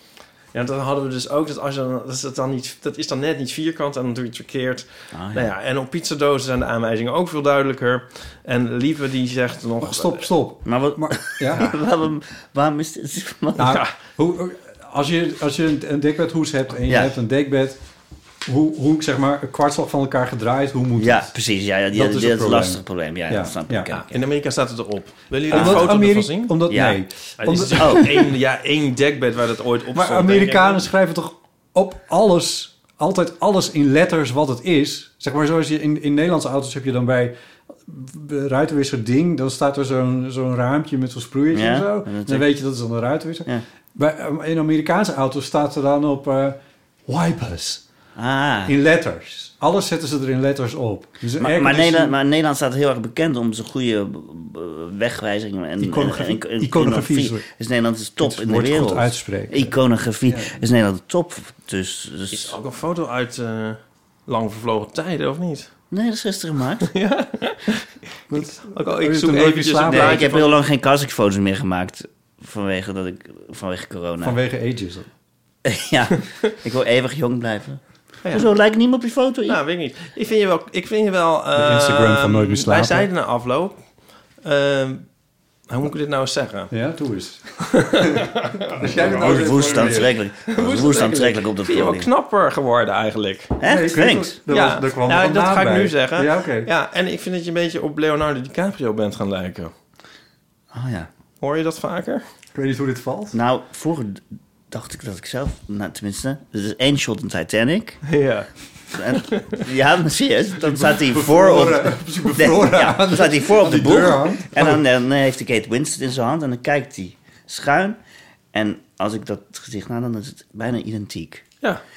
Ja, dan hadden we dus ook dat als je dan, dat is dat dan niet, dat is dan net niet vierkant en dan doe je het verkeerd. Ah, Nou ja, en op pizzadozen zijn de aanwijzingen ook veel duidelijker. En Lieve die zegt nog... Oh, Stop, stop. Maar wat... Maar, ja. waarom, waarom is dit... Nou, Ja. hoe, als, je, als je een- een dekbedhoes hebt en je Ja. hebt een dekbed... Hoe, hoe, zeg maar, een kwartslag van elkaar gedraaid, hoe moet Ja, het? precies. Ja, ja, die, Dat dat is is, het een probleem. lastig probleem. Ja, Ja, dat snap ik. ja. oké, Ja, oké. in Amerika staat het erop. Willen jullie een Omdat foto Ameri- ervan zien? Omdat, Ja. nee. Ja, dit is Omdat, natuurlijk ook één, ja, één dekbed waar dat ooit op Maar stond, Amerikanen denk ik. schrijven toch op alles, altijd alles in letters wat het is. Zeg maar zoals je in, in Nederlandse auto's heb je dan bij eh, ruitenwisser ding, dan staat er zo'n zo'n raampje met zo'n sproeiertje Ja, en zo. en dat dan ik- weet je dat is dan een ruitenwisser. Ja. Bij, eh, in Amerikaanse auto's staat er dan op eh, wipers Ah. in letters. Alles zetten ze er in letters op. Dus een Maar, maar, airconditioning- Nederland, maar Nederland staat heel erg bekend om zijn goede eh, wegwijzingen. En, Iconografie. en- en- en- Iconografie, sorry. Dus Nederland is top Het in de woord goed wereld. uitspreken. Iconografie is Nederland top. Dus, Er is dus, ook een foto uit eh, lang vervlogen tijden, of niet? nee, dat is gisteren gemaakt. Oh, Ook al, je ik hebt zoek hem nooit eventjes meer een slapen. plaatje Nee, ik heb van- heel lang geen kassikfoto's meer gemaakt. Vanwege, dat ik, vanwege corona. Vanwege ages. ja, ik wil eeuwig jong blijven. Oh Ja. Hoezo lijkt niemand op die foto? Iep? Nou, weet ik niet. Ik vind je wel... Ik vind je wel Instagram van ehm, Nooit meer slapen. Wij zeiden na afloop... ehm, Hoe moet ik dit nou eens zeggen? Ja, doe eens. Oh, nou, Woest- Woest aantrekkelijk. Woest aantrekkelijk op dat Vind je wel podium. knapper geworden eigenlijk. Hè? Thanks. ja, ja dat ga ik nu zeggen. Ja, oké. Ja, en ik vind dat je een beetje op Leonardo DiCaprio bent gaan lijken. Oh ja. Hoor je dat vaker? Ik weet niet hoe dit valt. Nou, vroeger d- dacht ik dat ik zelf... Nou, tenminste, er is één shot in Titanic. Ja. En, ja, maar serieus. Dan staat hij voor op... Nee, ja, dan staat hij voor op de die deur boeg. hangt. En dan, eh, dan heeft hij Kate Winslet in zijn hand. En dan kijkt hij schuin. En als ik dat gezicht na, dan is het bijna identiek. Ja.